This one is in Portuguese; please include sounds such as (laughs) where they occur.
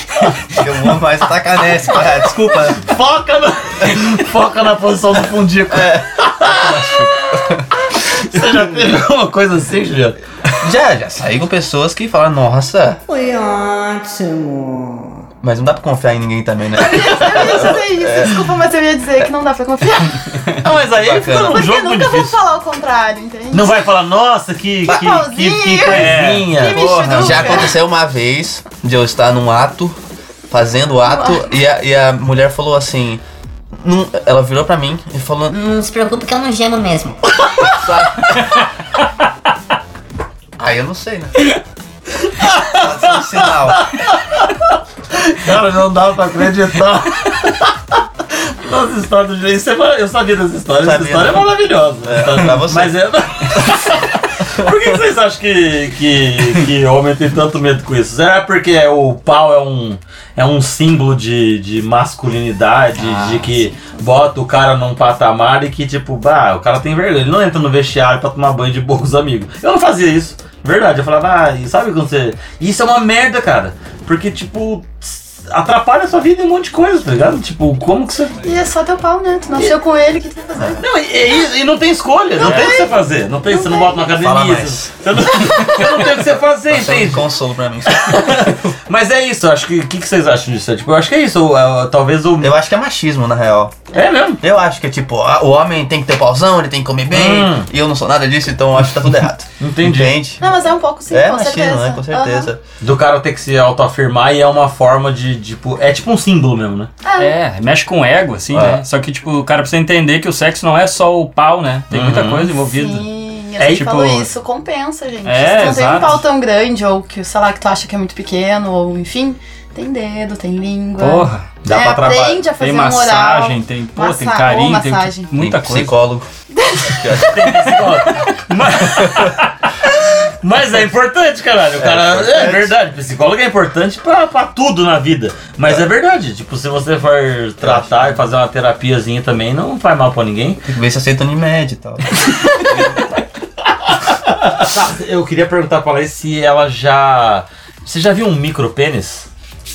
Eu vou mais tacar nessa, cara. Desculpa. Foca É. na, (laughs) foca na posição do fundico. (laughs) Você já teve alguma coisa assim, Juliano? Já, já saí com pessoas que falaram, nossa. Foi ótimo. Mas não dá pra confiar em ninguém também, né? Eu ia dizer isso, desculpa, mas eu ia dizer que não dá pra (laughs) confiar. Ah, mas aí fica Bacana. um Porque jogo muito nunca vou difícil. falar o contrário, entende? Não vai falar, nossa, que, que, que, que É. Pauzinho. coisinha. Que bicho Já do- aconteceu uma vez de eu estar num ato fazendo o ato e a, e a mulher falou assim. "Não", ela virou pra mim e falou. tá". Não se preocupe que eu não gemo mesmo. (laughs) Aí eu não sei, né? Fazendo sinal. Cara, não dava pra acreditar. (laughs) Nossa história do Juiz, eu sabia dessa história. Sabia, Essa história né? é maravilhosa. É, pra você. Mas é. (laughs) Por que que vocês acham que, que, que homem tem tanto medo com isso? Será porque o pau é um, é um símbolo de, de masculinidade, Ah, de que bota o cara num patamar e que, tipo, bah, o cara tem vergonha. Ele não entra no vestiário pra tomar banho de boa com os amigos. Eu não fazia isso. Verdade, eu falava, ah, e sabe quando você. Isso é uma merda, cara. Porque, tipo, atrapalha a sua vida em um monte de coisa, tá ligado? Tipo, como que você. E é só teu pau, né? Tu nasceu com ele, o que tu vai fazer? Não, e, e- e não tem escolha, não, tem o que você fazer. Não tem, você não bota na Fala academia. Você, mais. você não, (laughs) você não tem o que você fazer, Isso é um entende? consolo pra mim. Mas é isso, eu acho que. O que, que vocês acham disso? É, Tipo, eu acho que é isso. ou, é, talvez o. Eu acho que é machismo, na real. É mesmo? Eu acho que é tipo, ah, o homem tem que ter o pauzão, ele tem que comer bem, Hum. e eu não sou nada disso, então eu acho que tá tudo errado. Entendi. Entende? Não, mas é um pouco sim, é com machismo, certeza. né? Com certeza. Do cara ter que se autoafirmar e é uma forma de, tipo. É tipo um símbolo mesmo, né? Aham. É. É, mexe com o ego, assim, né? Só que, tipo, o cara precisa entender que o sexo não é só o pau, né? Tem muita coisa envolvida. Sim, É, é, tipo- falou isso, compensa, gente. É, Se tu não tem exato. um pau tão grande, ou que, sei lá, que tu acha que é muito pequeno, ou enfim, tem dedo, tem língua. Porra. Dá é, pra trabalhar. aprende a fazer Tem um oral. massagem, tem, pô, Massa- tem carinho, ou tem massagem. muita Tem coisa. Psicólogo. Mas é importante, caralho. O cara. É, verdade, psicólogo é importante pra, pra tudo na vida. Mas é. verdade, tipo, se você for tratar e fazer uma terapiazinha também, não faz mal pra ninguém. Tem que ver se aceita Unimed e tal. Tá, eu queria perguntar pra Laís se ela já. Você já viu um micro pênis?